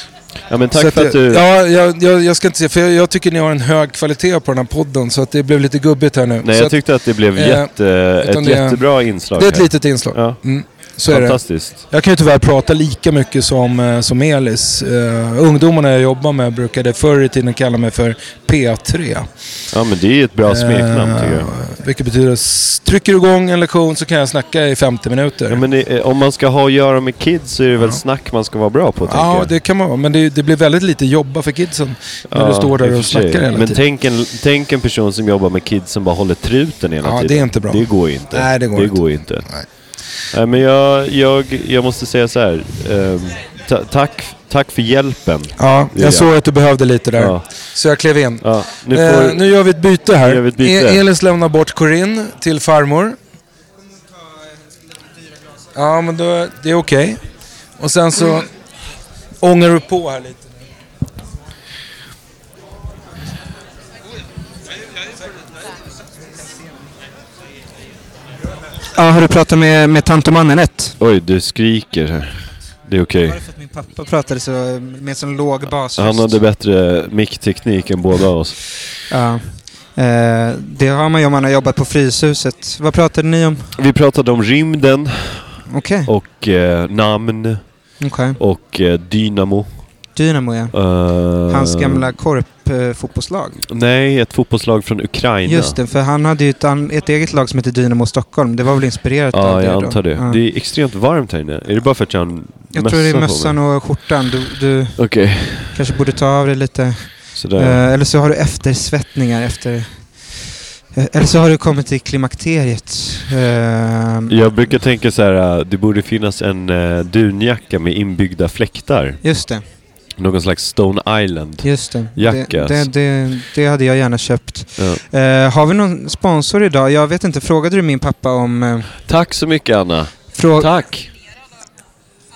Ja, men tack sätta- för att du... Ja, jag, jag, jag ska inte säga, för jag, jag tycker ni har en hög kvalitet på den här podden så att det blev lite gubbigt här nu. Nej, så jag att, tyckte att det blev eh, jätte, ett det- jättebra inslag det är ett här. litet inslag. Ja, Mm, så är det. fantastiskt. Jag kan ju tyvärr prata lika mycket som, eh, som Elis. Uh, ungdomarna jag jobbar med brukade förr i tiden kalla mig för P3. Ja, men det är ett bra smeknamn tycker jag. Eh, Vilket betyder att trycker du igång en lektion så kan jag snacka i 50 minuter. Ja, men det, eh, om man ska ha att göra med kids så är det väl snack man ska vara bra på, Ja, jag. det kan man vara. Men det, det blir väldigt lite jobba för kidsen när du står där och snackar hela Men tiden. tänk en, tänk en person som jobbar med kids som bara håller truten hela Ja, tiden. det är inte bra. Det går ju inte. Nej, det går det inte. Går inte. Nej. Nej, men jag, jag, jag måste säga så här. ta, tack, tack för hjälpen. Ja, jag såg att du behövde lite där. Ja, Så jag klev in. ja, nu får, eh, nu gör vi ett byte här. Ett byte. E- Elis lämnar bort Corinne till farmor. Ja, men då, det är okej. Och sen så ångar du på här lite. Ja, har du pratat med, med tant och mannen ett? Oj, du skriker här. Det är okej. Var det för att min pappa pratade så, med sån låg bas? Han hade bättre mickteknik än båda oss. Ja. Eh, det har man ju om man har jobbat på Fryshuset. Vad pratade ni om? Vi pratade om rymden Okej, och eh, namn okej. och eh, dynamo. Dynamo ja. Eh, Hans gamla korpfotbollslag. Nej, ett fotbollslag från Ukraina. Just det, för han hade ju ett, ett eget lag som heter Dynamo Stockholm. Det var väl inspirerat av Ja, det jag då? antar det. Ja. Det är extremt varmt här inne. Är det bara för att jag har en Jag tror det är mössan och skjortan. Du, du Okej, kanske borde ta av dig lite. Eh, eller så har du eftersvettningar efter... eh, Eller så har du kommit i klimakteriet. Eh, Jag brukar tänka så här, det borde finnas en uh, dunjacka med inbyggda fläktar. Just det, Någon slags Stone Island. just det. Det, det, det. det hade jag gärna köpt. Ja. Eh, har vi någon sponsor idag? Jag vet inte, frågade du min pappa om... eh, Tack så mycket Anna. frå- Tack.